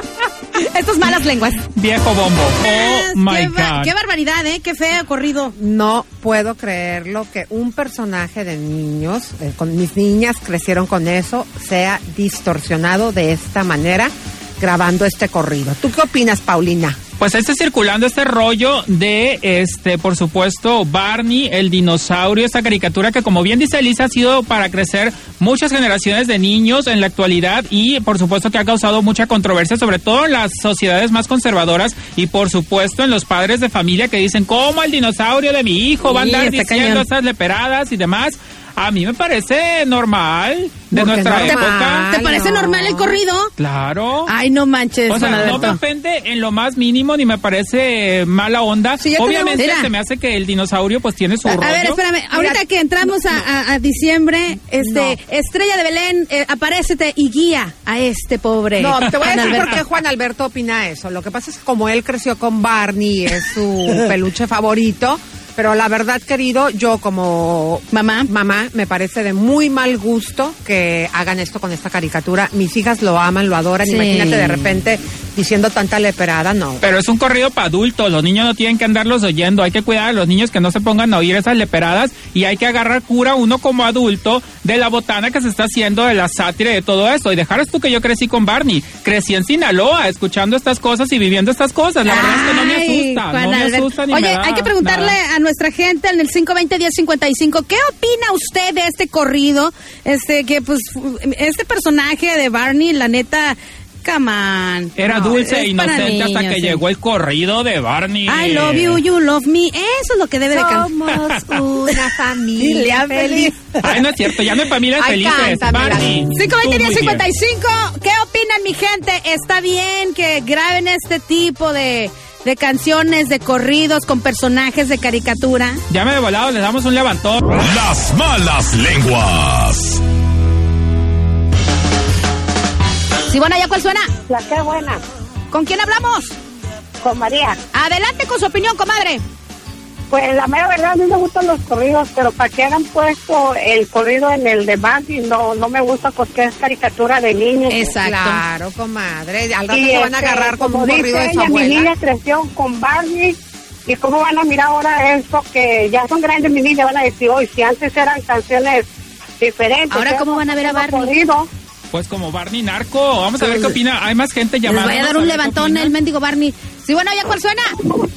Estas malas lenguas. viejo bombo. Oh my qué, God. qué barbaridad, ¿eh? Qué feo corrido. No puedo creerlo que un personaje de niños, eh, con mis niñas crecieron con eso, sea distorsionado de esta manera grabando este corrido. ¿Tú qué opinas, Paulina? Pues está circulando este rollo de, este, por supuesto, Barney, el dinosaurio, esta caricatura que, como bien dice Elisa, ha sido para crecer muchas generaciones de niños en la actualidad y, por supuesto, que ha causado mucha controversia, sobre todo en las sociedades más conservadoras y, por supuesto, en los padres de familia que dicen, ¿cómo el dinosaurio de mi hijo va a andar diciendo cañón. esas leperadas y demás? A mí me parece normal de ¿Por qué nuestra normal? época. ¿Te parece no. normal el corrido? Claro. Ay, no manches, O sea, no me ofende en lo más mínimo ni me parece mala onda. Sí, Obviamente tenemos- se me hace que el dinosaurio pues tiene su A, a rollo. ver, espérame. Ahorita que entramos a, a- a diciembre, este, Estrella de Belén, eh, aparécete y guía a este pobre. No, te voy a decir por qué Juan Alberto opina eso. Lo que pasa es que como él creció con Barney, es su peluche favorito, pero la verdad, querido, yo como Mamá. mamá me parece de muy mal gusto que hagan esto con esta caricatura. Mis hijas lo aman, lo adoran. Sí. Imagínate de repente diciendo tanta leperada, no. Pero es un corrido para adultos, los niños no tienen que andarlos oyendo, hay que cuidar a los niños que no se pongan a oír esas leperadas y hay que agarrar cura uno como adulto de la botana que se está haciendo, de la sátira y de todo eso. Y dejaras tú que yo crecí con Barney, crecí en Sinaloa escuchando estas cosas y viviendo estas cosas. La verdad es que no me Ay, asusta, Juan no me Alberto. asusta ni Oye, me da hay que preguntarle nada. a nuestra gente en el 520-1055, ¿qué opina usted de este corrido? Este, que pues, este personaje de Barney, la neta, come on. Era No, dulce e inocente hasta que sí. llegó el corrido de Barney. I love you, you love me. Eso es lo que debe de cantar. Somos una familia feliz. Ay, no es cierto, Ay, felices. cántamela. Barney. 520-1055, ¿qué opinan mi gente? ¿Está bien que graben este tipo de, de canciones, de corridos con personajes de caricatura? Ya me he volado, les damos un levantón. Las malas lenguas. Sí, bueno, ¿ya cuál suena? La que buena, ¿Con quién hablamos? con María. Adelante con su opinión, comadre. Pues la mera verdad, a mí me gustan los corridos, pero para que hagan puesto el corrido en el de Barney, no, no me gusta porque es caricatura de niños. Exacto. Claro, comadre. Al rato Y, te van a este, agarrar como como un corrido dice de su ella, Mi niña creció con Barney. ¿Y cómo van a mirar ahora esto que ya son grandes mis niñas? Van a decir, hoy si antes eran canciones diferentes. Ahora, ¿cómo van a ver a Barney? corrido, Pues como Barney Narco, vamos a ver qué opina. Hay más gente Les llamando. voy a dar un levantón el mendigo Barney. Sí, bueno, ¿ya cuál suena?